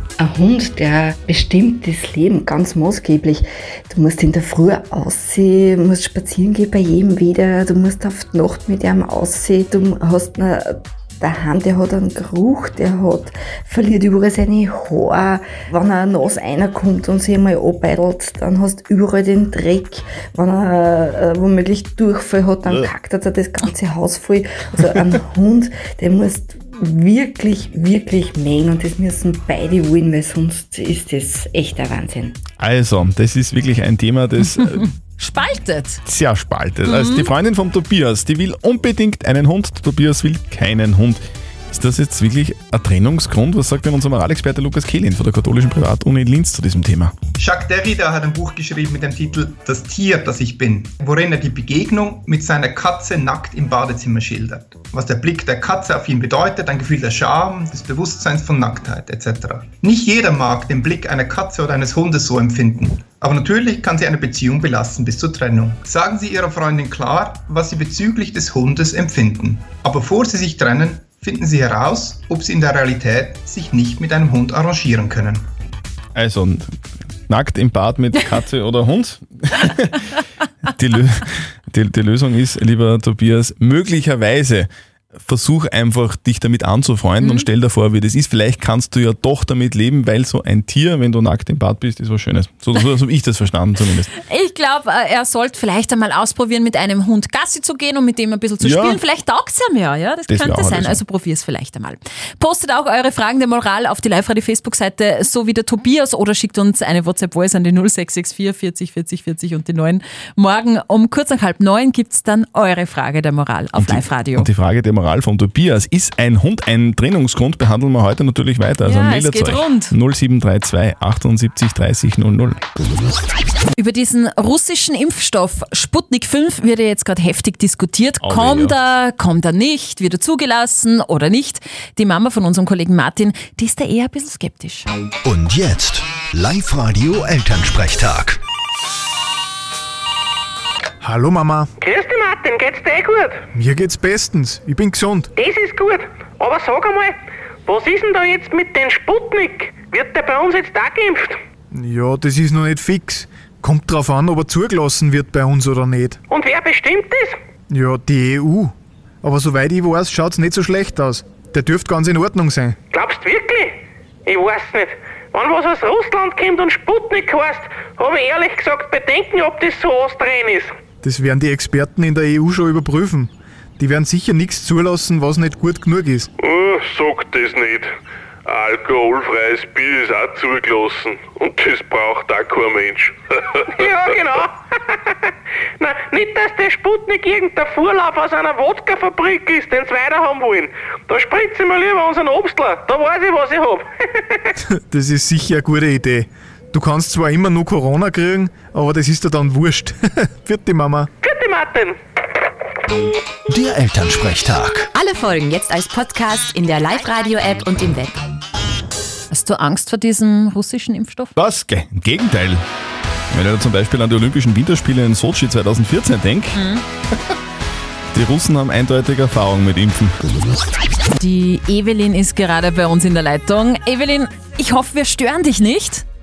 Ein Hund, der bestimmt das Leben ganz maßgeblich. Du musst in der Früh aussehen, musst spazieren gehen bei jedem wieder, du musst auf die Nacht mit ihm aussehen, du hast eine daheim, der hat einen Geruch, der hat, verliert überall seine Haare. Wenn er nass reinkommt und sich einmal abbeidelt, dann hast du überall den Dreck. Wenn er äh, womöglich Durchfall hat, dann kackt er dir das ganze Haus voll. Also ein Hund, der muss wirklich, wirklich mähen und das müssen beide wollen, weil sonst ist das echt ein Wahnsinn. Also, das ist wirklich ein Thema, das äh, Spaltet. sehr spaltet. Also, die Freundin von Tobias, die will unbedingt einen Hund, Tobias will keinen Hund. Ist das jetzt wirklich ein Trennungsgrund? Was sagt denn unser Moralexperte Lukas Kehlin von der katholischen Privatuni Linz zu diesem Thema? Jacques Derrida hat ein Buch geschrieben mit dem Titel Das Tier, das ich bin, worin er die Begegnung mit seiner Katze nackt im Badezimmer schildert. Was der Blick der Katze auf ihn bedeutet, ein Gefühl der Scham, des Bewusstseins von Nacktheit etc. Nicht jeder mag den Blick einer Katze oder eines Hundes so empfinden. Aber natürlich kann sie eine Beziehung belasten bis zur Trennung. Sagen Sie Ihrer Freundin klar, was Sie bezüglich des Hundes empfinden. Aber bevor Sie sich trennen, finden Sie heraus, ob Sie in der Realität sich nicht mit einem Hund arrangieren können. Also, n- nackt im Bad mit Katze oder Hund. die, Lö die, die Lösung ist, lieber Tobias, möglicherweise versuch einfach, dich damit anzufreunden Mhm. und stell dir vor, wie das ist. Vielleicht kannst du ja doch damit leben, weil so ein Tier, wenn du nackt im Bad bist, ist was Schönes. So, so, so habe ich das verstanden zumindest. Ich glaube, er sollte vielleicht einmal ausprobieren, mit einem Hund Gassi zu gehen und mit dem ein bisschen zu Ja. spielen. Vielleicht taugt es ihm ja, ja. Das, Das wär auch könnte eine sein. Lösung. Also probier es vielleicht einmal. Postet auch eure Fragen der Moral auf die Live-Radio-Facebook-Seite, so wie der Tobias, oder schickt uns eine WhatsApp-Voice an die 0664 40 40 40 und die 9. Morgen um kurz nach halb neun gibt es dann eure Frage der Moral auf Live-Radio. Und die Frage der Moral von Tobias, ist ein Hund ein Trennungsgrund, behandeln wir heute natürlich weiter. Also Ja, es meldet geht euch. rund. 0732 78 30 00. Über diesen russischen Impfstoff Sputnik 5 wird ja jetzt gerade heftig diskutiert. Auweh, kommt er, kommt er nicht, wird er zugelassen oder nicht? Die Mama von unserem Kollegen Martin, die ist da eher ein bisschen skeptisch. Und jetzt Live-Radio Elternsprechtag. Hallo Mama, Grüß dich Martin, geht's dir eh gut? mir geht's bestens. Ich bin gesund. Das ist gut. Aber sag einmal, was ist denn da jetzt mit dem Sputnik? Wird der bei uns jetzt auch geimpft? Ja, das ist noch nicht fix. Kommt drauf an, ob er zugelassen wird bei uns oder nicht. Und wer bestimmt das? Ja, die EU. Aber soweit ich weiß, schaut's nicht so schlecht aus. Der dürfte ganz in Ordnung sein. Glaubst du wirklich? Ich weiß nicht. Wenn was aus Russland kommt und Sputnik heißt, habe ich ehrlich gesagt Bedenken, ob das so astrein ist. Das werden die Experten in der EU schon überprüfen. Die werden sicher nichts zulassen, was nicht gut genug ist. Oh, sag das nicht. Alkoholfreies Bier ist auch zugelassen. Und das braucht auch kein Mensch. Ja, genau. Nein, nicht, dass der Sputnik irgendein Vorlauf aus einer Wodkafabrik ist, den sie weiterhaben wollen. Da spritze ich mir lieber unseren Obstler. Da weiß ich, was ich hab. Das ist sicher eine gute Idee. Du kannst zwar immer nur Corona kriegen, aber das ist dir dann wurscht. Vierte Mama. Bitte, Martin. Der Elternsprechtag. Alle Folgen jetzt als Podcast in der Live-Radio-App und im Web. Hast du Angst vor diesem russischen Impfstoff? Was? Ge Im Gegenteil. Wenn ich da zum Beispiel an die Olympischen Winterspiele in Sochi 2014 denke, Mhm. die Russen haben eindeutige Erfahrung mit Impfen. Die Evelyn ist gerade bei uns in der Leitung. Evelyn, ich hoffe, wir stören dich nicht.